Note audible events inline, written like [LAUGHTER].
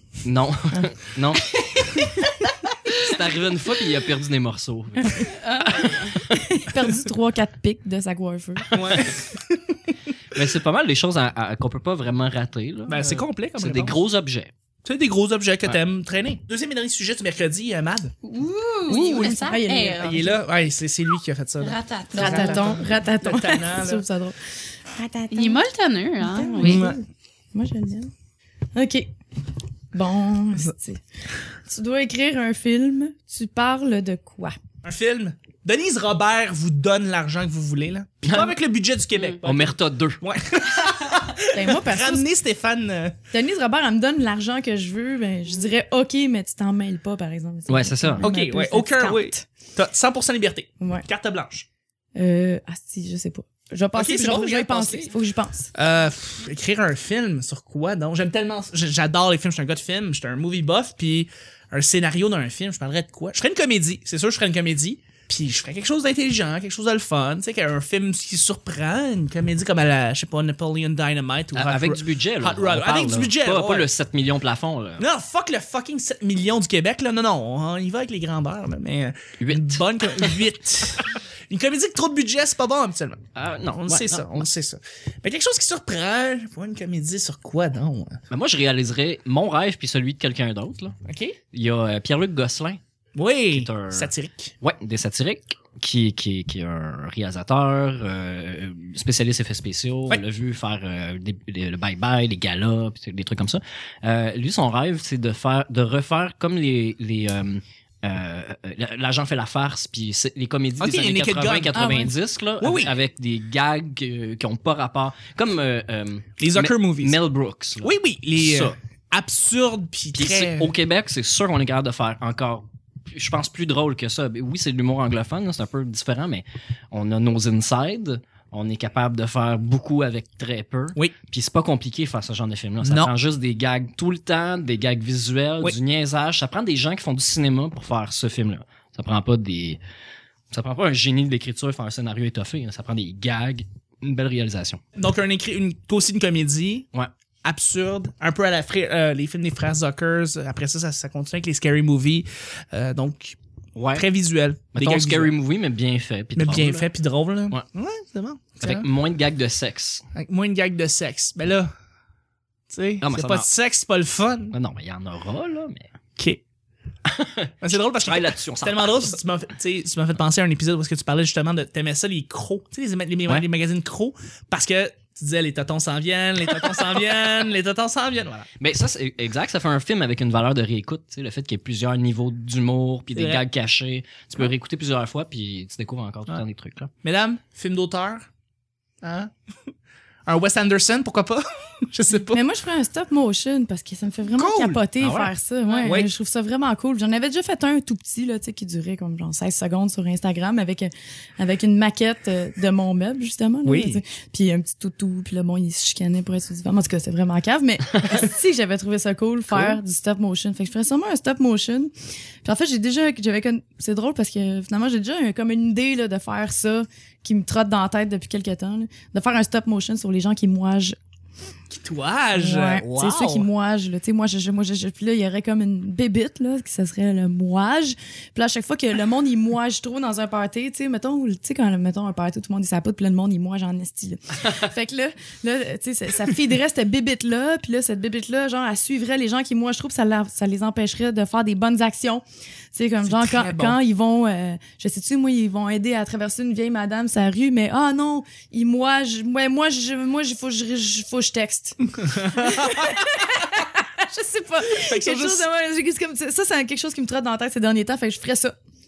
Non, non. c'est arrivé une fois puis il a perdu des morceaux. [LAUGHS] perdu 3-4 pics de sa coiffeur. [LAUGHS] Mais c'est pas mal des choses à- à- qu'on peut pas vraiment rater. Là. Ben, c'est complet comme C'est des réponse. gros objets. Tu sais, des gros objets que Ouais. t'aimes traîner. Deuxième et dernier sujet du mercredi, euh, Mad. Ouh, ça Ah, il y a Il est là. Ouais, c'est c'est lui qui a fait ça. là. Ratata. Rataton, Ah, rataton. Le tannant, là. Je trouve ça drôle. Il est molletonneux, hein? Rataton. Oui. Ouais. Ah, Moi, je l'aime. OK. Bon, c'est- tu dois écrire un film. Tu parles de quoi? Un film. Denise Robert vous donne l'argent que vous voulez. là. Puis Pas avec le budget du Québec. On merta deux. Ben, moi, perso, Ramenez Stéphane. euh, Denise Robert, elle me donne l'argent que je veux, ben, je dirais OK, mais tu t'en mêles pas, par exemple. Ouais, c'est ça. quand même Ok, un peu ouais. fatigant. Aucun. Oui. T'as 100% liberté. Ouais. Carte blanche. Euh, ah, si, je sais pas. Je vais penser, Ok, c'est je, bon, je vais regarde, y penser. pensez. Faut que j'y pense. Euh, pff, écrire un film sur quoi donc J'aime tellement, j- j'adore les films. Je suis un gars de film. J'étais un movie buff. Puis un scénario d'un film, je parlerais de quoi Je ferais une comédie. C'est sûr, je ferais une comédie. Puis je ferais quelque chose d'intelligent, quelque chose de le fun. Tu sais, un film qui surprend, une comédie comme à la, je sais pas, Napoleon Dynamite ou À- Hot Ah, Avec Rod- du budget. Là, Hot on Rod. parle, Avec du là. budget, Pas, ouais. pas le 7 millions plafond. Là. Non, fuck le fucking 7 millions du Québec, là. Non, non, on y va avec les grands beurs, là, mais. euh, Huit. Une bonne. 8. [LAUGHS] une comédie avec trop de budget, c'est pas bon, habituellement. Ah, non, On le ouais, sait non, ça, on non. le sait ça. Mais quelque chose qui surprend, pas une comédie sur quoi, donc? Ben, moi, je réaliserais mon rêve puis celui de quelqu'un d'autre. là. OK? Il y a euh, Pierre-Luc Gosselin, Oui! Qui est un- Satirique. ouais, des satiriques, qui, qui, qui est un réalisateur, euh, spécialiste effets spéciaux. Ouais. On l'a vu faire euh, des- des- le bye-bye, les galas, pis des trucs comme ça. Euh, lui, son rêve, c'est de faire de refaire comme les... les euh, euh, l'agent fait la farce puis c'est- les comédies Ok, des les années Naked Gun. Ah, 80 90 là Oui, oui. avec des gags euh, qui ont pas rapport comme euh, euh, Les Zucker Me- Movies. Mel Brooks là. Oui, oui, les Ça. euh, absurdes puis Puis très... euh, c'est- au Québec, c'est sûr qu'on est capable de faire encore, je pense, plus drôle que ça. Oui, c'est de l'humour anglophone, là, c'est un peu différent, mais on a nos insides. On est capable de faire beaucoup avec très peu. Oui. Puis c'est pas compliqué de faire ce genre de film-là. Ça Non. prend juste des gags tout le temps, des gags visuels, Oui. du niaisage. Ça prend des gens qui font du cinéma pour faire ce film-là. Ça prend pas des. Ça prend pas un génie de l'écriture pour faire un scénario étoffé. hein. Ça prend des gags, une belle réalisation. Donc, un écrit, une, toi aussi une comédie. Ouais. Absurde, un peu à la frère, euh, les films des frères Zuckers. Après ça, ça, ça continue avec les scary movies. Euh, donc, Ouais. très visuel. Des Mettons gags scary visuels. movie, mais bien fait. puis Mais drôle, bien là. fait puis drôle. Là. Ouais. c'est bon. Avec Excellent. moins de gags de sexe. Avec moins une gag de sexe. Mais là, tu sais, Non, mais c'est ça pas de marche. sexe, c'est pas le fun. Non, non, mais il y en aura, là, mais. [LAUGHS] OK. Ben, c'est drôle parce Je que travaille là-dessus, on c'est s'en tellement drôle parce que tu m'as fait, tu sais, tu m'as fait penser à un épisode où est-ce que tu parlais justement de t'aimais ça les crocs, tu sais les, les- les- Ouais. les magazines crocs parce que tu disais les totons s'en viennent, les totons [LAUGHS] s'en viennent, les totons s'en viennent voilà. Mais ça, c'est exact, ça fait un film avec une valeur de réécoute. tu sais, Le fait qu'il y ait plusieurs niveaux d'humour, puis des C'est vrai. gags cachés. Tu peux réécouter plusieurs fois, puis tu découvres encore tout le Ouais. temps des trucs. là. Mesdames, film d'auteur. Hein? Un Wes Anderson, pourquoi pas? [LAUGHS] je sais pas. Mais moi, je ferais un stop motion parce que ça me fait vraiment Cool! capoter Ah ouais? faire ça. Ouais, Ouais. Je trouve ça vraiment cool. J'en avais déjà fait un tout petit là, tu sais, qui durait comme genre 16 secondes sur Instagram avec, euh, avec une maquette euh, de mon meuble, justement. là, Oui. tu sais. Puis un petit toutou. Puis là, bon, il se chicanait pour être sur le divan. En tout cas, c'est vraiment cave. [LAUGHS] Mais si j'avais trouvé ça cool, faire du stop motion. Fait que je ferais sûrement un stop motion. Puis en fait, j'ai déjà... j'avais con- C'est drôle parce que finalement, j'ai déjà eu comme une idée là, de faire ça qui me trotte dans la tête depuis quelques temps. là. de faire un stop motion sur les gens qui moigent Qui touage? Ouais, euh, Wow. C'est ceux qui mouagent, là. Tu sais, moi, je, je- moi, je, je- puis là, il y aurait comme une bébite, là, que ça serait le mouage. Puis là, à chaque fois que le monde, il mouage trop dans un party, tu sais, mettons, tu sais, quand, mettons, un party, tout le monde, il s'apoute, puis là, le monde, il mouage en esti, [LAUGHS] là. fait que là, là, tu sais, ça, ça feederait cette bébite-là, puis là, cette bébite-là, genre, elle suivrait les gens qui mouagent trop, puis ça, la- ça les empêcherait de faire des bonnes actions. Tu sais, comme, C'est genre, très quand, bon. quand ils vont, euh, je sais-tu, moi, ils vont aider à traverser une vieille madame sa rue, mais ah non, il mouage, ouais, moi, je, moi, il faut, que je, je- faut que je texte. [LAUGHS] je sais pas. Fait que c'est Quelque chose juste- de- ouais, c'est comme- ça, ça, c'est quelque chose qui me trotte dans la tête ces derniers temps. Fait que je ferais ça.